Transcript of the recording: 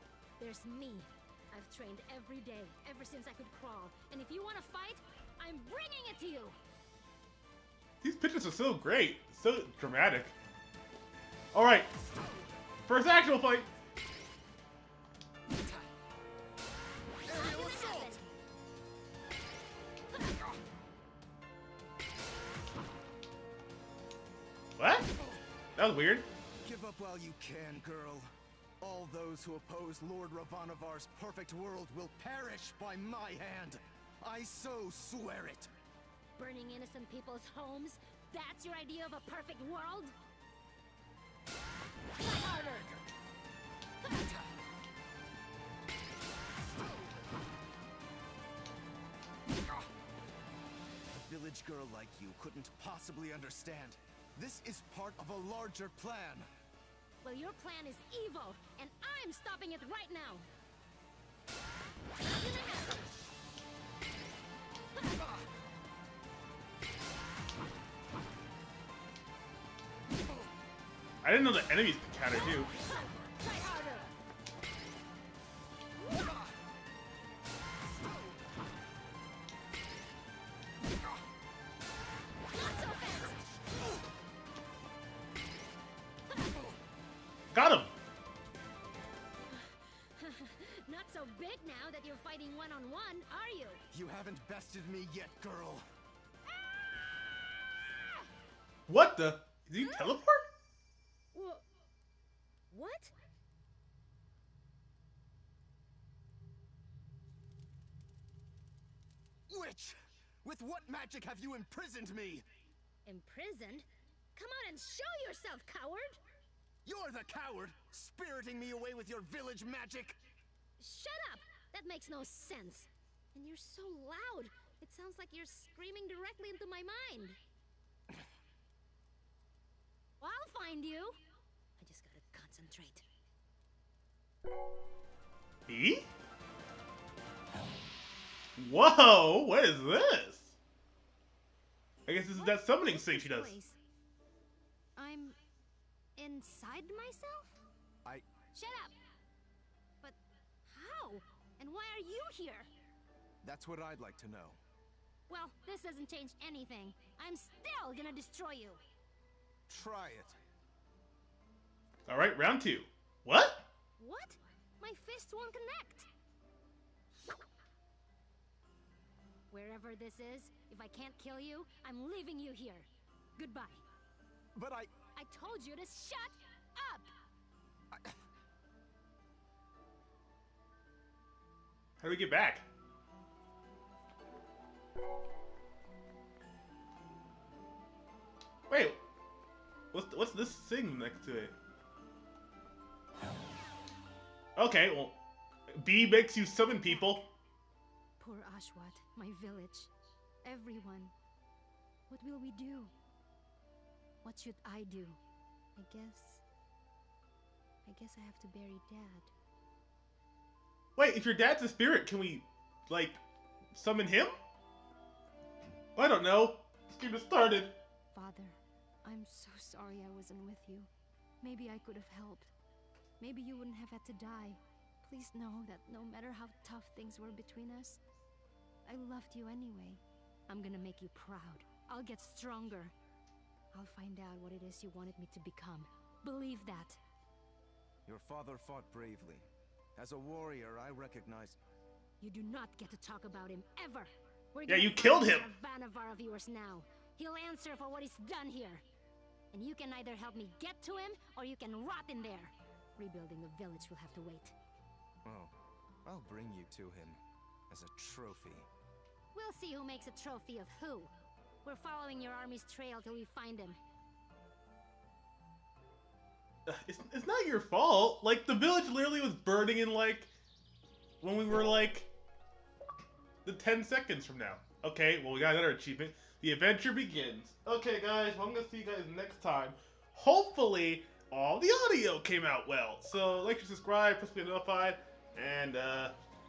There's me. I've trained every day, ever since I could crawl. And if you want to fight, I'm bringing it to you! These pictures are so great, so dramatic. All right, first actual fight. That was weird. Give up while you can, girl. All those who oppose Lord Ravannavar's perfect world will perish by my hand. I so swear it. Burning innocent people's homes? That's your idea of a perfect world? A village girl like you couldn't possibly understand. This is part of a larger plan. Well, your plan is evil, and I'm stopping it right now! I didn't know the enemies could counter too. What the? Did he teleport? Wha- What? Witch! With what magic have you imprisoned me? Imprisoned? Come on and show yourself, coward! You're the coward, spiriting me away with your village magic. Shut up! That makes no sense. And you're so loud. It sounds like you're screaming directly into my mind. I'll find you. I just gotta concentrate. Me? Whoa! What is this? I guess this is that summoning is thing she does. place? I'm inside myself? I. Shut up! But how? And why are you here? That's what I'd like to know. Well, this doesn't change anything. I'm still gonna destroy you. Try it. All right, round two. What? What? My fists won't connect. Wherever this is, if I can't kill you, I'm leaving you here. Goodbye. But I. I told you to shut up! How do we get back? Wait, what's what's this thing next to it? Okay, well, B makes you summon people. Poor Ashwat, my village, everyone. What will we do? What should I do? I guess. I guess I have to bury Dad. Wait, if your dad's a spirit, can we, like, summon him? I don't know. This game just started. Father, I'm so sorry I wasn't with you. Maybe I could have helped. Maybe you wouldn't have had to die. Please know that no matter how tough things were between us, I loved you anyway. I'm gonna make you proud. I'll get stronger. I'll find out what it is you wanted me to become. believe that. Your father fought bravely. As a warrior, I recognize. You do not get to talk about him ever. We're Yeah, gonna you find killed him. Vanavar of yours now. He'll answer for what he's done here. And you can either help me get to him, or you can rot in there. Rebuilding the village will have to wait. Well, I'll bring you to him as a trophy. We'll see who makes a trophy of who. We're following your army's trail till we find him. Uh, It's, it's not your fault. Like, the village literally was burning in, like, when we were, like, the 10 seconds from now. Okay, well, we got another achievement. The adventure begins. Okay, guys, well, I'm going to see you guys next time. Hopefully, all the audio came out well. So, like subscribe, press be notified, and uh,